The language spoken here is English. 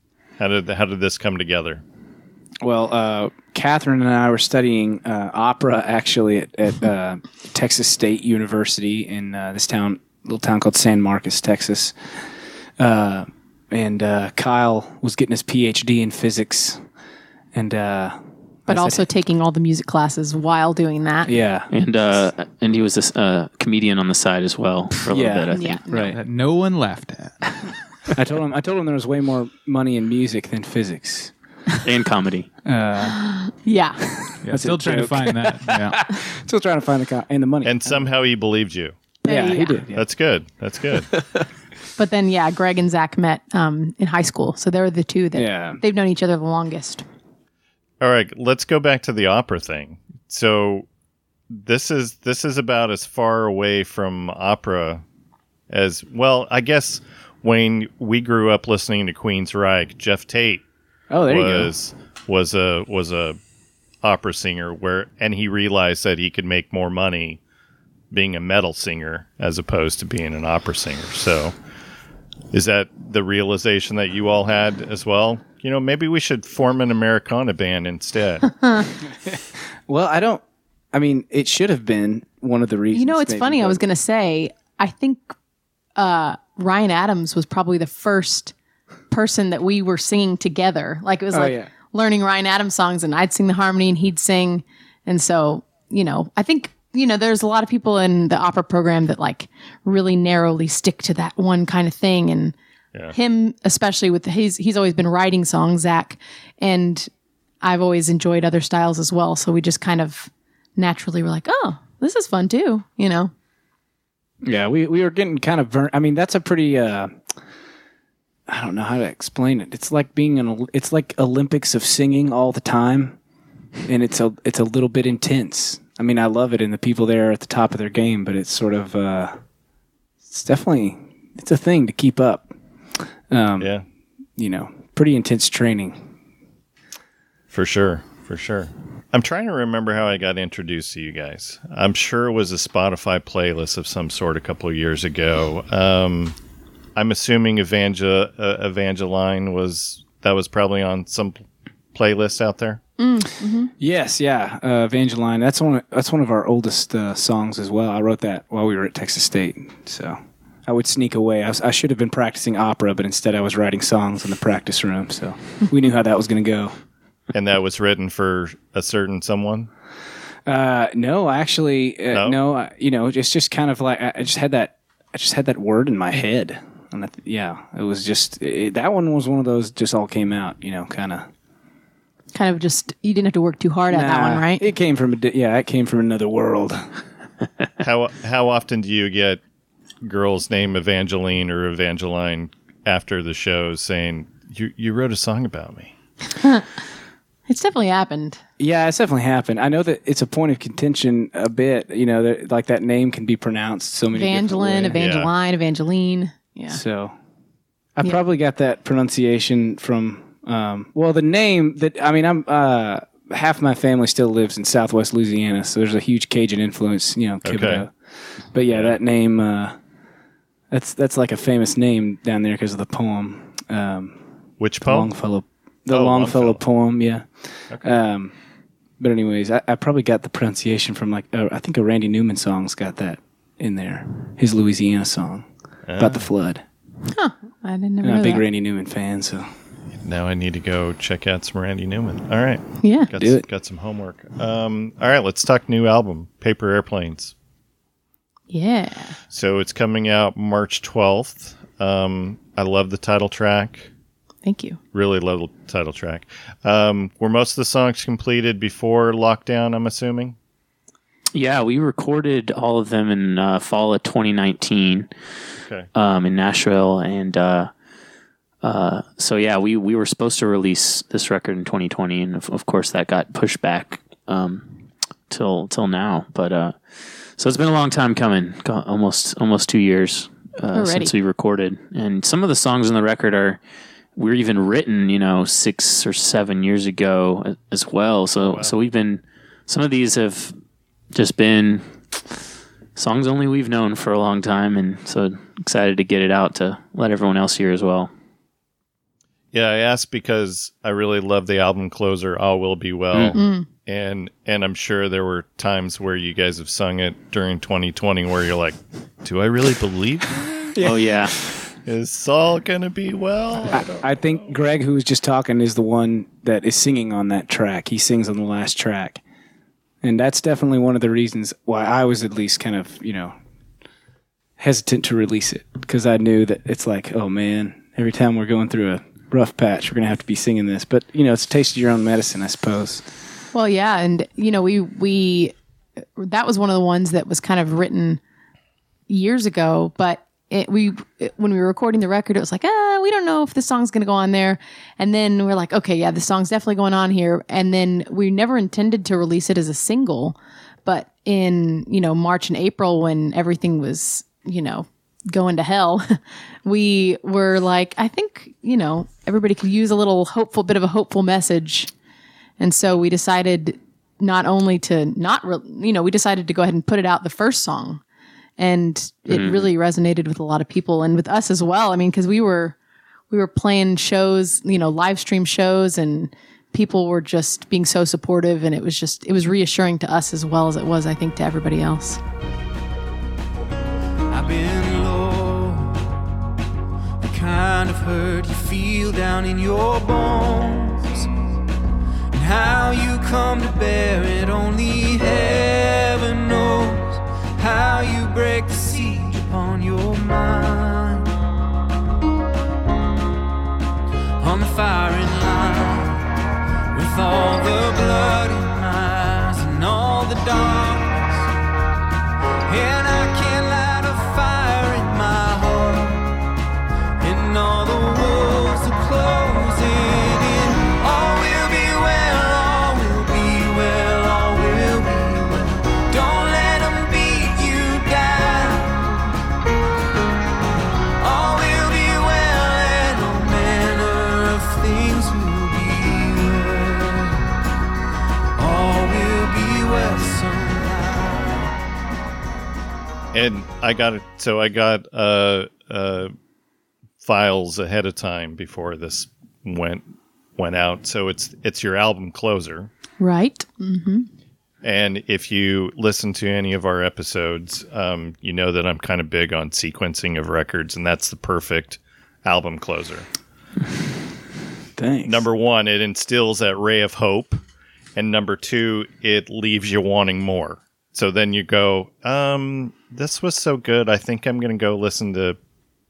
How did how did this come together? well, uh, Catherine and I were studying uh, opera actually at, at uh, Texas State University in uh, this town, little town called San Marcos, Texas. Uh, and uh, Kyle was getting his PhD in physics, and uh, but I said- also taking all the music classes while doing that yeah, and uh and he was a uh, comedian on the side as well for a little Yeah. bit, I think. yeah right. That no one laughed at. I told him I told him there was way more money in music than physics. And comedy. Uh, yeah Yeah, still a trying to find that. Yeah. still trying to find the co- and the money. And somehow he believed you. yeah, Yeah. he did. Yeah. That's good. That's good. But then, yeah, Greg and Zach met um, in high school, so they're the two that Yeah. they've known each other the longest. All right, let's go back to the opera thing. So this is this is about as far away from opera as well. I guess when we grew up listening to Queen's Reich, Geoff Tate Oh, there you go. was was a was a opera singer where and he realized that he could make more money being a metal singer as opposed to being an opera singer. So is that the realization that you all had as well? You know, maybe we should form an Americana band instead. Well, I don't. I mean, it should have been one of the reasons. You know, it's maybe, funny. I was going to say, I think uh, Ryan Adams was probably the first person that we were singing together. Like it was Oh, like yeah. learning Ryan Adams songs, and I'd sing the harmony and he'd sing. And so, you know, I think you know, there's a lot of people in the opera program that like really narrowly stick to that one kind of thing, and him especially with his he's always been writing songs, Zach, and I've always enjoyed other styles as well. So we just kind of naturally were like, oh, this is fun too, you know. Yeah, we we were getting kind of burnt. I mean, that's a pretty. uh I don't know how to explain it. It's like being an. It's like Olympics of singing all the time, and it's a it's a little bit intense. I mean, I love it, and the people there are at the top of their game, but it's sort of. uh It's definitely it's a thing to keep up. Um, yeah, You know, pretty intense training. for sure. For sure. I'm trying to remember how I got introduced to you guys. I'm sure it was a Spotify playlist of some sort a couple of years ago. Um, I'm assuming Evangel- uh, Evangeline was that was probably on some playlist out there. Yes, yeah, uh, Evangeline. That's one. Of, that's one of our oldest uh, songs as well. I wrote that while we were at Texas State. So I would sneak away. I, was, I should have been practicing opera, but instead I was writing songs in the practice room. So we knew how that was going to go. And that was written for a certain someone. Uh, no, actually, uh, No? no. I, you know, it's just kind of like I, I just had that. I just had that word in my head, and that, yeah, it was just it, that one was one of those just all came out. You know, kind of. Kind of just you didn't have to work too hard at that one, right? It came from a di- yeah, it came from another world. How how often do you get girls named Evangeline or Evangeline after the show saying you you wrote a song about me? It's definitely happened. Yeah, it's definitely happened. I know that it's a point of contention a bit. You know, that, like that name can be pronounced so many Evangeline, different ways. Evangeline, Evangeline. Yeah. So, I probably got that pronunciation from. Um, well, the name that I mean, I'm uh, half my family still lives in Southwest Louisiana, so there's a huge Cajun influence. You know, Thibodeau. But yeah, that name. Uh, that's that's like a famous name down there because of the poem. Um, Which poem? Longfellow, the Oh, Longfellow, Longfellow. poem, yeah. Um, but anyways, I, I probably got the pronunciation from like uh, I think a Randy Newman song's got that in there. His Louisiana song about the flood. I didn't never I'm know a big that. Randy Newman fan, so Now I need to go check out some Randy Newman. All right. Yeah. Got, Do s- it. got some homework. Um, all right, let's talk new album, Paper Airplanes. Yeah. So it's coming out March 12th. Um, I love the title track. Thank you. Really love the title track. Um, were most of the songs completed before lockdown, I'm assuming? Yeah, we recorded all of them in uh, fall of 2019 Okay. um, in Nashville, and uh, uh, so yeah, we we were supposed to release this record in 2020, and of, of course that got pushed back um, till till now. But uh, so it's been a long time coming, go- almost almost two years uh, since we recorded, and some of the songs on the record are were even written, you know, six or seven years ago as well. So so we've been some of these have just been songs only we've known for a long time, and so excited to get it out to let everyone else hear as well. Yeah, I asked because I really love the album closer, All Will Be Well. Mm. And and I'm sure there were times where you guys have sung it during 2020 where you're like, Do I really believe it? Oh yeah, is all gonna be well? I, I think Greg, who was just talking, is the one that is singing on that track. He sings on the last track, and that's definitely one of the reasons why I was at least kind of you know hesitant to release it because I knew that it's like, oh man, every time we're going through a rough patch, we're gonna have to be singing this. But you know, it's a taste of your own medicine, I suppose. Well, yeah, and you know, we we that was one of the ones that was kind of written years ago, but it, we it- when we were recording the record, it was like, ah, we don't know if this song's going to go on there. And then we're like, okay, yeah, this song's definitely going on here. And then we never intended to release it as a single, but in you know March and April when everything was you know going to hell, we were like, I think you know everybody could use a little hopeful bit of a hopeful message. And so we decided not only to not, re- you know, we decided to go ahead and put it out the first song. And it mm. really resonated with a lot of people and with us as well. I mean, because we were, we were playing shows, you know, live stream shows and people were just being so supportive. And it was just, it was reassuring to us as well as it was, I think, to everybody else. I've been low. The kind of hurt you feel down in your bones. How you come to bear it, only heaven knows. How you break the siege upon your mind. On the firing line. With all the blood in my eyes and all the darkness. And I And I got it. So I got uh, uh, files ahead of time before this went went out. So it's it's your album closer. Right. And if you listen to any of our episodes, um, you know that I'm kind of big on sequencing of records, and that's the perfect album closer. Thanks. Number one, it instills that ray of hope, and number two, it leaves you wanting more. So then you go, um, this was so good. I think I'm going to go listen to